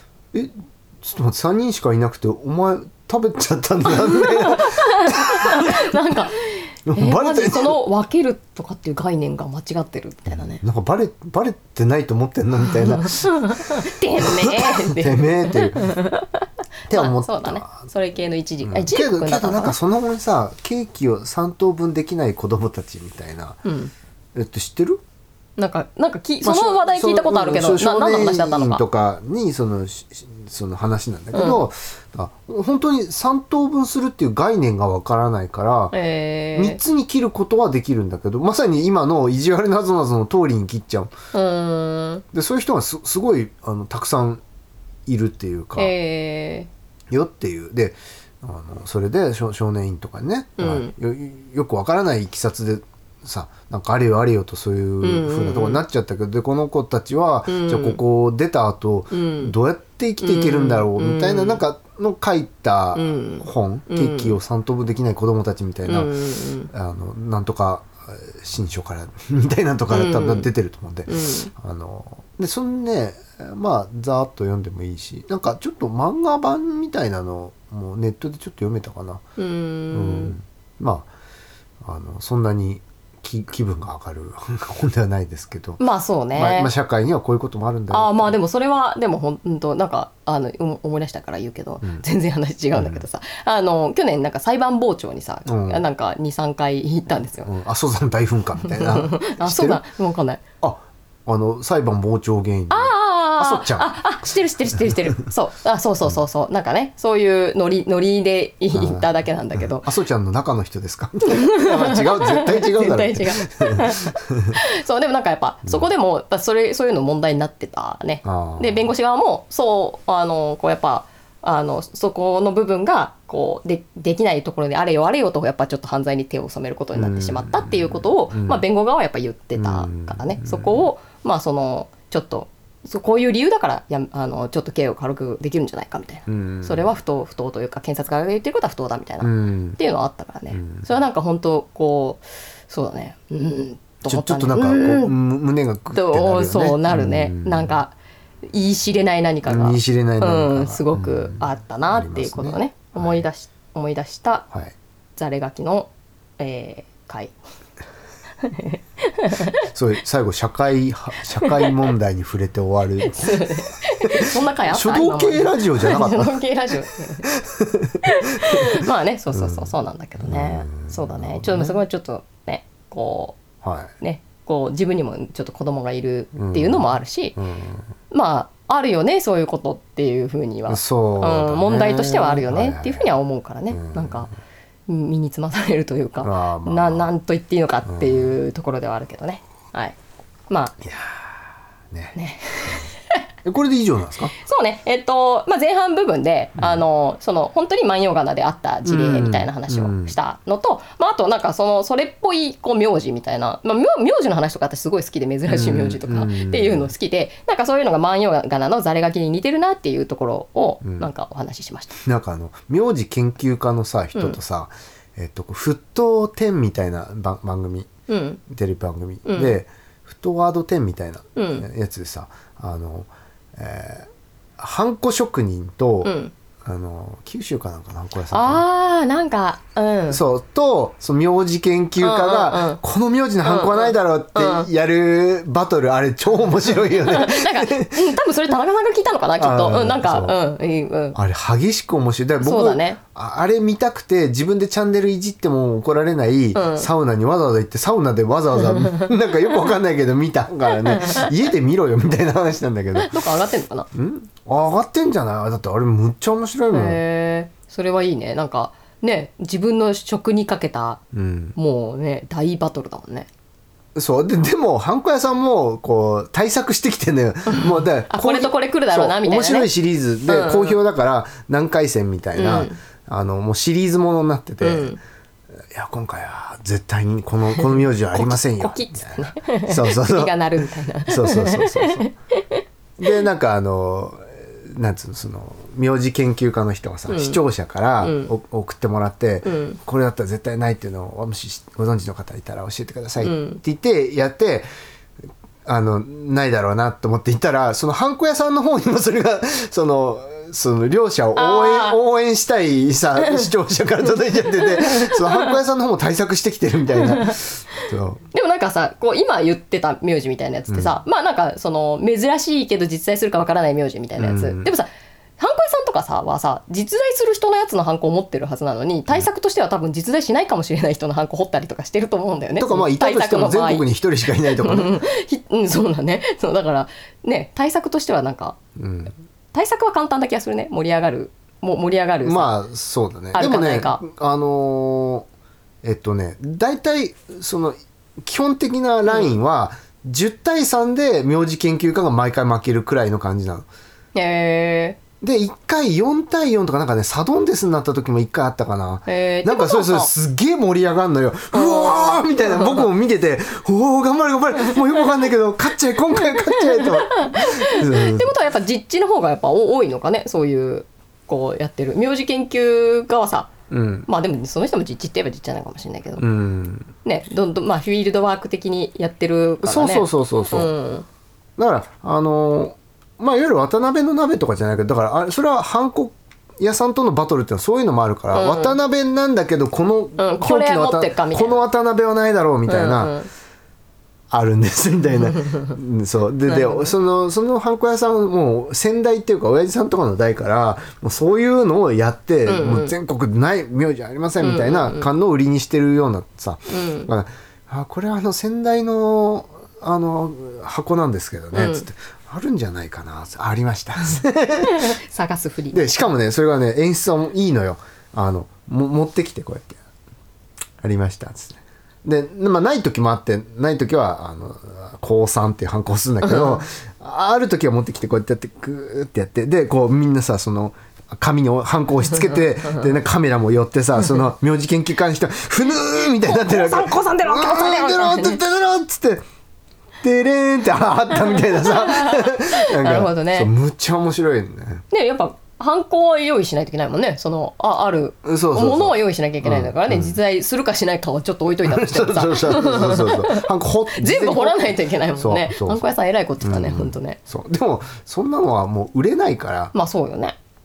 えちょっと待って3人しかいなくてお前食べちゃったんだよねなんか、 えー バまレてずその分けるとかっていう概念が間違ってるみたいなね。なんかバレバ レてないと思ってんのみたいな てめえって てめえっていうて思ったまあそうだねそれ系の一時、うんあ一時けど君だけったどのなんかなかその後にさケーキを3等分できない子供たちみたいな、うんえっと知ってるなんかなんかきまそあの話題聞いたことあるけど、そのな何の話だった少年の院かとかにそのししその話なんだけど、あ本当に3等分するっていう概念がわからないから、え三3つに切ることはできるんだけどまさに今の意地悪なぞなぞの通りに切っちゃうー、うーんでそういう人がすすごいあのたくさんいるっていうか、えよっていうであのそれで少少年院とかね、うんよよくわからないいきさつでさなんかあれよあれよとそういうふうなところになっちゃったけど、でこの子たちは、うんじゃあここを出た後、うんどうやって生きていけるんだろうみたいな、うんなんかの書いたうん本「うんケーキを三等分できない子供たち」みたいー、な、うんうんあのなんとかえー新書から みたいなのとか多分出てると思うんで、うんあのでそのねまあざーっと読んでもいいしなんかちょっと漫画版みたいなのもネットでちょっと読めたかな、うんううんまああのそんなに気気分が上がる本ではないですけど、まあそうね、まあ、まあ社会にはこういうこともあるんだよああまあででもそれはでもほんとなんかあの思思い出したから言うけど、うん全然話違うんだけどさ、あの去年なんか裁判傍聴にさ、うんなんか23回行ったんですよ。うん、阿蘇山大噴火みたいな あ知ってそうるだもう分かんない。ああの裁判傍聴原因あああそうちゃんああ知ってる知ってる知ってる知ってる そうあそうそうそうそう、なんかねそういうノリノリでい行っただけなんだけど阿蘇ちゃんの中の人ですか いやまあ違う絶対違うだろ絶対 違う そうでもなんかやっぱ、そこでもやっぱそれそういうの問題になってたねあーで弁護士側もそうあのこうやっぱあのそこの部分がこうでできないところであれよあれよとやっぱちょっと犯罪に手を染めることになってしまったっていうことを、うんまあ、弁護側はやっぱ言ってたからね、うんそこをまあそのちょっとそうこういう理由だからやあのちょっと刑を軽くできるんじゃないかみたいな、うんそれは不当不当というか検察側が言ってることは不当だみたいな、うっんていうのはあったからね、うんそれはなんか本当こうそうだねうんちょちょっ思となたんかこう、ねうんむ胸がグッてなるよとねそうなるね、うんなんか言い知れない何かが言い知れない何かがうん、すごくあったなっていうことをね,、うんありますね思い出し思い出したはいザレガキの、えー回 そう最後社会は 社会問題に触れて終わるそんな回あった 書道系ラジオじゃなかった今ま で書道系ラジオ まあねそうそうそうそうなんだけどね、うんそうだなるねほどねちょっとすごいちょっとねこはうねこう自分にもちょっと子供がいるっていうのもあるしい、、うんまああるよねそういうことっていうふうにはそうだね、うん、問題としてはあるよねっていうふうにはは思うからね、うんなんか身につまされるというか、まあまあななんと言っていいのかっていうところではあるけどね、はいまあいねえこれで以上なんですかそうねえっと、まあ、前半部分で、あのその本当に万葉仮名であった事例みたいな話をしたのと、まあ、あとなんかそのそれっぽいこう名字みたいな、まあ、名名字の話とか私すごい好きで珍しい名字とかうっんていうの好きで、なんかそういうのが万葉仮名のざれ書きに似てるなっていうところをうんなんかお話ししました。なんかあの名字研究家のさ人とさ、えっと沸騰10みたいな番番組うんテレビ番組、うんで「フットワード10」みたいなうんやつでさ、あのえー、ハンコ職人と、うんあの九州かなんかのハンコ屋さんかなあーなんかうんそうとその名字研究家うんが、うんうんこの名字のハンコはないだろううんっうてやるバトル、あれ超面白いよね なんか、うん、多分それ田中さんが聞いたのかな、きっあーと。うん、なんそか、うん、いいうん。あれ激しく面白いだからそう僕だねああれ見たくて自分でチャンネルいじっても怒られない、うんサウナにわざわざ行ってサウナでわざわ ざなんかよくわかんないけど見たからね家で見ろよみたいな話なんだけどどっか上がってんのかな。ん上がってんじゃないだってあれむっちゃ面白いもん、へえ、それはいいね。なんか、ね、自分の職にかけた、うん、もうね、大バトルだもんね。そうででもハンコ屋さんもこう対策してきて んのよもうだあこれとこれ来るだろうなそみたいなね面白いシリーズでうんうん好評だから何回戦みたいな、うんあのもうシリーズものになってて、うんいや今回は絶対にこのこの名字はありませんコよキコキみたいなそうそうそう気が鳴るみたいな。そうそうそうそうそうでなんかあのなんつうのその名字研究家の人がさ、うん視聴者からうんお送ってもらって、うんこれだったら絶対ないっていうのをもしご存知の方いたら教えてくださいっうんて言ってやって、あのないだろうなと思って行ったらそのハンコ屋さんの方にもそれが その。その両者を応あ援ー応援したいさ 視聴者から届いちゃっててそのハンコ屋さんの方も対策してきてるみたいなそうでもなんかさ、こう今言ってた名字みたいなやつってさ、まあなんかその珍しいけど実在するかわからない名字みたいなやつ。うんでもさ、ハンコ屋さんとかさはさ実在する人のやつのハンコを持ってるはずなのに対策としては多分実在しないかもしれない人のハンコ掘ったりとかしてると思うんだよね。とかまあいたとして対策もの全場合国に一人しかいないとかね、ひ うん、そうだねそうだからね対策としてはなんかうん、対策は簡単な気がするね盛り上がるもう盛り上がる、まあそうだねあでるかもなねいかあのーえっとね大体その基本的なラインは、10対3で名字研究家が毎回負けるくらいの感じなの。えで1回4対4とかなんかねサドンデスになった時も1回あったかな。ー、えー、なんかそうってそこうとはさすっげえ盛り上がんのよ。うわーみたいな僕も見てて「おお頑張れ頑張れもうよくわかんないけど勝っちゃえ今回勝っちゃえ」と。 そうそうってことはやっぱ実地の方がやっぱお多いのかねそういうこうやってる名字研究家はさうんまあでもその人も実地って言えば実地じゃないかもしれないけど、うんねどんどんまあフィールドワーク的にやってるからねそうそうそうそうそう、うんだからあのーまあいわゆる渡辺の鍋とかじゃないけどだからあれそれはハンコ屋さんとのバトルってのはそういうのもあるから、うん渡辺なんだけどこのんこ狂れ気の持渡ってるかみたいこなの渡辺はないだろうみたいな、うんうんあるんですみたいな うんそうでなるでほどそのそのハンコ屋さんもう先代っていうか親父さんとかの代からもうそういうのをやって、うんうんもう全国ない名字ありませんみたいな感の売りにしてるようなさ、うんだからあこれはあの先代のあの箱なんですけどね、うんつってあるんじゃないかなあありました探すふりでしかもねそれがね演出はいいのよあのも持ってきてこうやってありましたっつって。で、まあ、ない時もあってない時はあの高3っていう反抗するんだけど、ある時は持ってきてこうやってやってグーってやってでこうみんなさその紙に反抗押し付けてで、ね、カメラも寄ってさその名字研究家の人ふぬーみたいになってるわけ高高三高三出ろ高三出ろうーん出ろ出ろ出ろっつってでれーんってああったみたいな さななるほどねそうむっちゃ面白いねねやっぱ犯行は用意しないといけないもんねそのああるそうそうそうものは用意しなきゃいけないんだからね、実在するかしないかはちょっと置いとい たとして そうもさそうそうそうそう そうハンコ掘って全部掘らないといけないもんねそうそうハンコ屋さん偉いこと言ってたね、うんほんとねそうでもそんなのはもう売れないかまあそうよね